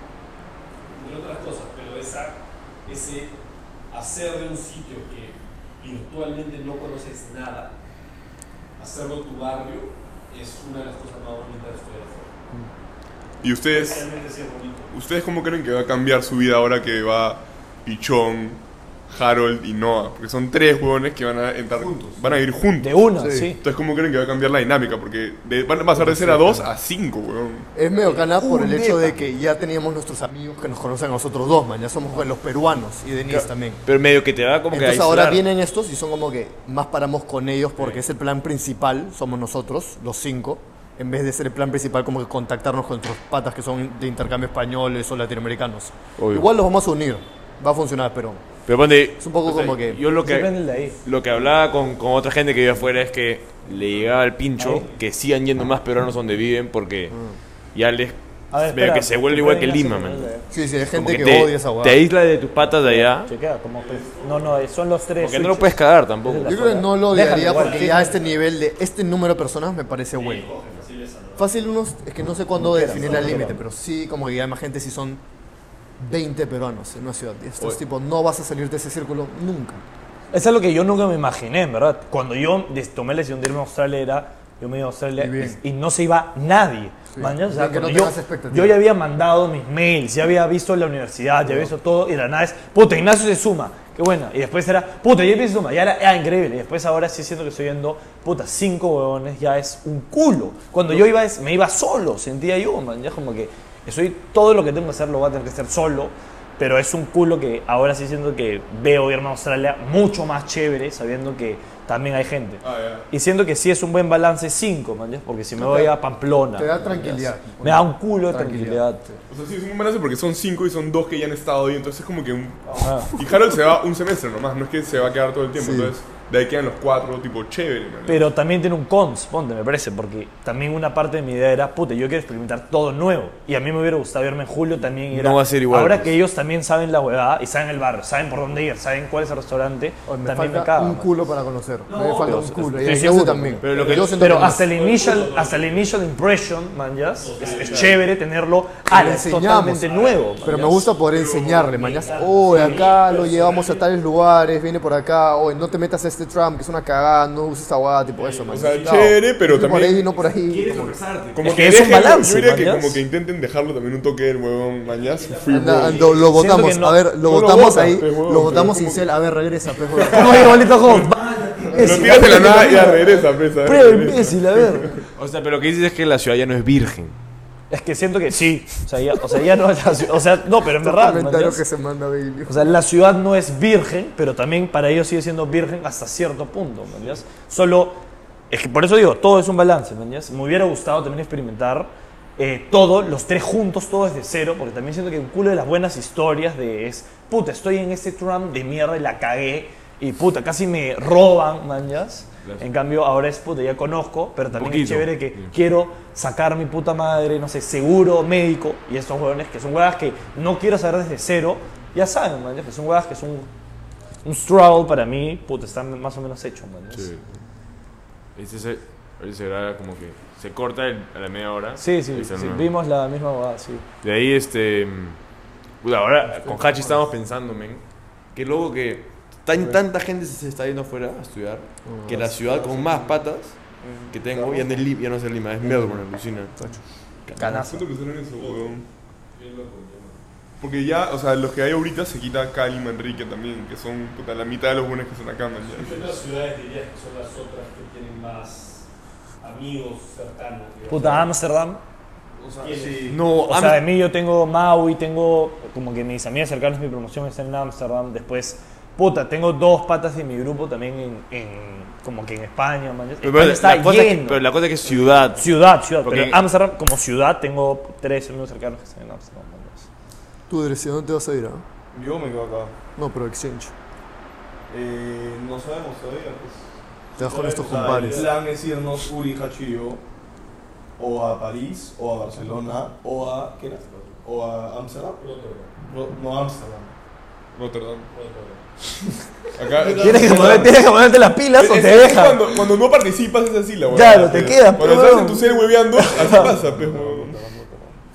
Entre otras cosas, pero esa, ese hacer de un sitio que virtualmente no conoces nada, hacerlo tu barrio, es una de las cosas más bonitas de estudiar afuera. Y ustedes, Realmente sí es bonito. ¿ustedes cómo creen que va a cambiar su vida ahora que va Pichón, Harold y Noah, porque son tres huevones que van a entrar Juntos. Van a ir juntos. De una, sí. Sí. Entonces, ¿cómo creen que va a cambiar la dinámica? Porque de- van a pasar de ser a dos a cinco, huevón. Es Eh, medio cana por Un el hecho de depa. que ya teníamos nuestros amigos que nos conocen a nosotros dos, man. Ya somos pues, los peruanos y Denise también. Pero medio que te va como Entonces que a ahora aislar. vienen estos y son como que más paramos con ellos porque es el plan principal, somos nosotros, los cinco. En vez de ser el plan principal, como que contactarnos con nuestros patas que son de intercambio españoles o latinoamericanos. Obvio. Igual los vamos a unir, va a funcionar, pero Pero ponte, es un poco o sea, como que. Yo lo Depende que, del de ahí. lo que hablaba con, con otra gente que vive afuera es que le llegaba el pincho que sigan yendo más peruanos donde viven porque ya les. Mm. A ver, medio espera, que se vuelve igual que pueden Lima, hacer man. el de- Sí, sí, hay Como gente que, te, odia esa hueá. te aísla de tus patas de allá. Chequea, como pues, No, no, eh, son los tres. Porque no lo switches. puedes cagar tampoco. Es la- Yo creo que no lo Déjalo odiaría igual, porque sí. ya este nivel de este número de personas me parece bueno. Fácil unos, es que no sé cuándo definir el límite, pero sí, como que ya hay más gente si son 20 peruanos en una ciudad. Y estos tipos, no vas a salir de ese círculo nunca. Eso es lo que yo nunca me imaginé, en verdad. Cuando yo des- tomé la decisión de irme a Australia, era, yo me iba a Australia Y bien. y no se iba nadie. Mañana, o sea, Bien que no cuando tengas yo, expectativas. yo ya había mandado mis mails, ya había visto la universidad, ya había visto todo, y de la nada es, puta, Ignacio se suma, qué bueno. Y después era, puta, JP se suma, ya era, ah, increíble. Y después ahora sí siento que estoy yendo, puta, cinco huevones, ya es un culo. Cuando yo iba, es- me iba solo, sentía yo, man, ya como que soy todo lo que tengo que hacer lo voy a tener que hacer solo. Pero es un culo que ahora sí siento que veo irme a Australia mucho más chévere, sabiendo que también hay gente. Ah, Y siento que sí es un buen balance 5, porque si me voy a Pamplona. Te da ¿manjas? tranquilidad. Me da un culo de Tranquilidad, tranquilidad. O sea, sí, es un balance porque son cinco y son dos que ya han estado ahí, entonces es como que un... Ah. Y Harold se va un semestre nomás, no es que se va a quedar todo el tiempo, Sí. entonces de ahí quedan los cuatro, tipo, chévere, man. Pero también tiene un cons, ponte, me parece, porque también una parte de mi idea era, puta, yo quiero experimentar todo nuevo. Y a mí me hubiera gustado irme en julio también. y era, No va a ser igual, Ahora pues. que ellos también saben la huevada y saben el barrio, saben por dónde ir, saben cuál es el restaurante, me también falta me cago. un culo para conocer. me falta un estoy culo. Y a Ignacio seguro. también. Pero lo que- Yo siento Pero que hasta no. el initial, hasta el initial impression, man, ya, es, es chévere tenerlo al es enseñamos. totalmente nuevo. Pero man, me gusta poder enseñarle, mañas. Hoy acá lo llevamos a tales lugares, viene por acá, hoy no te metas a este tram, que es una cagada, no uses esta guada, tipo eso, mañas. sea, chévere, pero Por también- ahí, no por ahí. como- Como Es que es un déjenlo, balance, Yo diría que mañas. como que intenten dejarlo también un toque del huevón mañas. Free Anda, roll. anda, lo votamos, que no. a ver, lo Tú lo votamos votas, ahí, pe, huevón, lo pero es votamos sin como- cel, a ver, regresa, pe, huevón. No, igualito como, Lo tiras de la nada y pues, ya regresa, pesa. prueba imbécil, a ver. O sea, pero lo que dices es que la ciudad ya no es virgen. Es que siento que sí, o sea, ya, o sea, ya no es la ciudad- o sea, no, pero en verdad, man, comentario ya. que se manda Bailey. o sea, la ciudad no es virgen, pero también para ellos sigue siendo virgen hasta cierto punto, man, ya. Solo, es que por eso digo, todo es un balance, man, ya. Me hubiera gustado también experimentar eh, todo, los tres juntos, todo desde cero, porque también siento que un culo de las buenas historias de es, puta, estoy en este tram de mierda y la cagué, y puta, casi me roban, man, ya. En cambio, ahora es puta, ya conozco, pero también es poquito. chévere que quiero sacar mi puta madre, no sé, seguro, médico, y estos huevones que son huevas que no quiero saber desde cero, ya saben, man, ya, que son huevas que son un struggle para mí, puta, están más o menos hechos, man. ya. Sí. Ese se- ese será como que se corta el- a la media hora. Sí, sí, Esa sí, no. vimos la misma huevada, sí. De ahí, este. puta, Ahora con Hachi estábamos pensando, men. Que luego que tan, tanta gente se está yendo afuera a estudiar, Ah, que la ciudad con más patas que tengo ya no es, Li- ya no es Lima, es Melbourne, alucina. Canazo. ¿Cuánto costaron eso, huevón? Porque ya, o sea, los que hay ahorita se quita Cali, Manrique también, que son puta, la mitad de los buenos que son acá, man. ¿Qué otras ciudades dirías que son las otras que tienen más amigos cercanos? digamos? Puta, ah, Amsterdam. O sea, ¿Quién es? sí. No, O sea, de mí yo tengo Maui, tengo como que mis amigas cercanas, mi promoción está en Amsterdam. Después, puta, tengo dos patas de mi grupo también en, en- como que en España, man. pero, España está la cosa es que- lleno. pero la cosa es que es ciudad. Ciudad, ciudad. Porque- Pero Amsterdam, como ciudad, tengo tres amigos cercanos que están en Amsterdam. man, ya. ¿Tú, Dresio, dónde te vas a ir, ah? Yo me quedo acá. No, pero exchange. Eh, no sabemos todavía, pues. Te vas con estos O sea, El compadres. plan es irnos Uri, Hachi y yo, o a París, o a Barcelona, o a. ¿Qué era? O a Amsterdam. Rotterdam, No, no Amsterdam. Rotterdam. Rotterdam. Acá. Tienes que, poner- tienes que ponerte las pilas Es- o es- te es dejan. Cuando, cuando no participas es así la huevón. Claro, te Sí. quedas, Cuando pe, estás en huevón. tu serie hueveando, así pasa, pe, huevón.